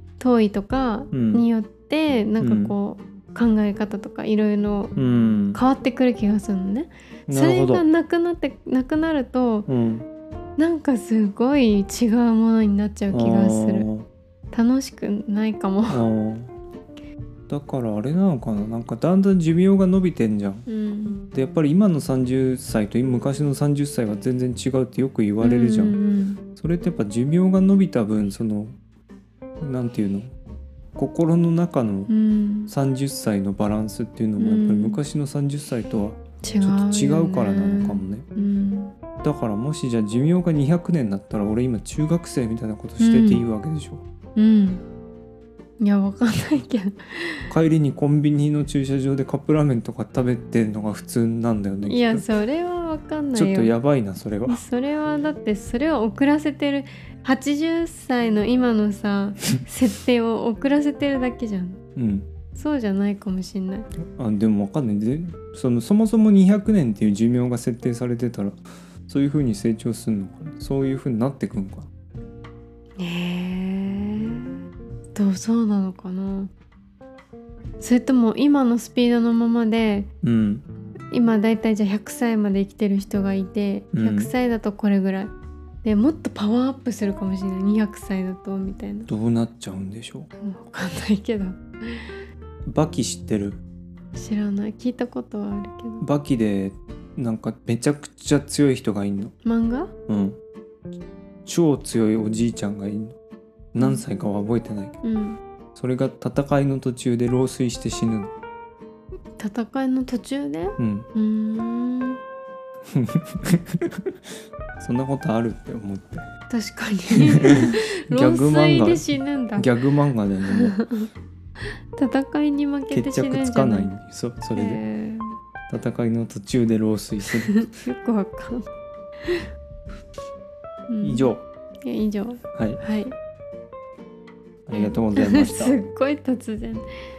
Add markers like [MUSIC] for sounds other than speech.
遠いとかうんによって、なんかこう考え方とかいろいろうん変わってくる気がするのね。そなるれほどがなくなってなくなるとうんなんかすごい違うものになっちゃう気がする楽しくないかもあーあーだからあれなのかななんかだんだん寿命が伸びてんじゃんうんでやっぱり今の30歳と昔の30歳は全然違うってよく言われるじゃ、うんんそれってやっぱ寿命が伸びた分そのなんていうの心の中のうんうん30歳のバランスっていうのもやっぱり昔の30歳とは違ちうょよっねと違うからなのかもねうんだからもしじゃあ寿命が200年だったら俺今中学生みたいなことしてていいわけでしょ、うんいやわかんないけど帰りにコンビニの駐車場でカップラーメンとか食べてるのが普通なんだよねいやきっそれはわかんとないちよょっとやばいなそれはそれはだってそれを遅らせてる80歳の今 [LAUGHS] のさ設定を遅らせてるだけじゃんうんそうじゃないかもしんないあでもわかんないでそのそもそも200年っていう寿命が設定されてたらそういう風に成長するのかなそういう風になってくんかなへえどうそうなのかなそれとも今のスピードのままでうん今だいたいじゃあ100歳まで生きてる人がいてうん100歳だとこれぐらい、でもっとパワーアップするかもしれない200歳だとみたいなどうなっちゃうんでしょうわかんないけどバキ知ってる知らない聞いたことはあるけどバキでなんかめちゃくちゃ強い人がいんの漫画うん超強いおじいちゃんがいんの何歳かは覚えてないけどうんそれが戦いの途中で老衰して死ぬの戦いの途中でううんーん [LAUGHS] そんなことあるって思 [LAUGHS] って確かにギャ老グ漫衰画で死ぬんだギャグ漫画だよねも [LAUGHS] う戦いに負けて決死ぬん着じつゃかなないいんだよそうそれでへ戦いの途中で老衰するーよくわかんない、うん以上いや以上はいはいありがとうございましすたっごい突然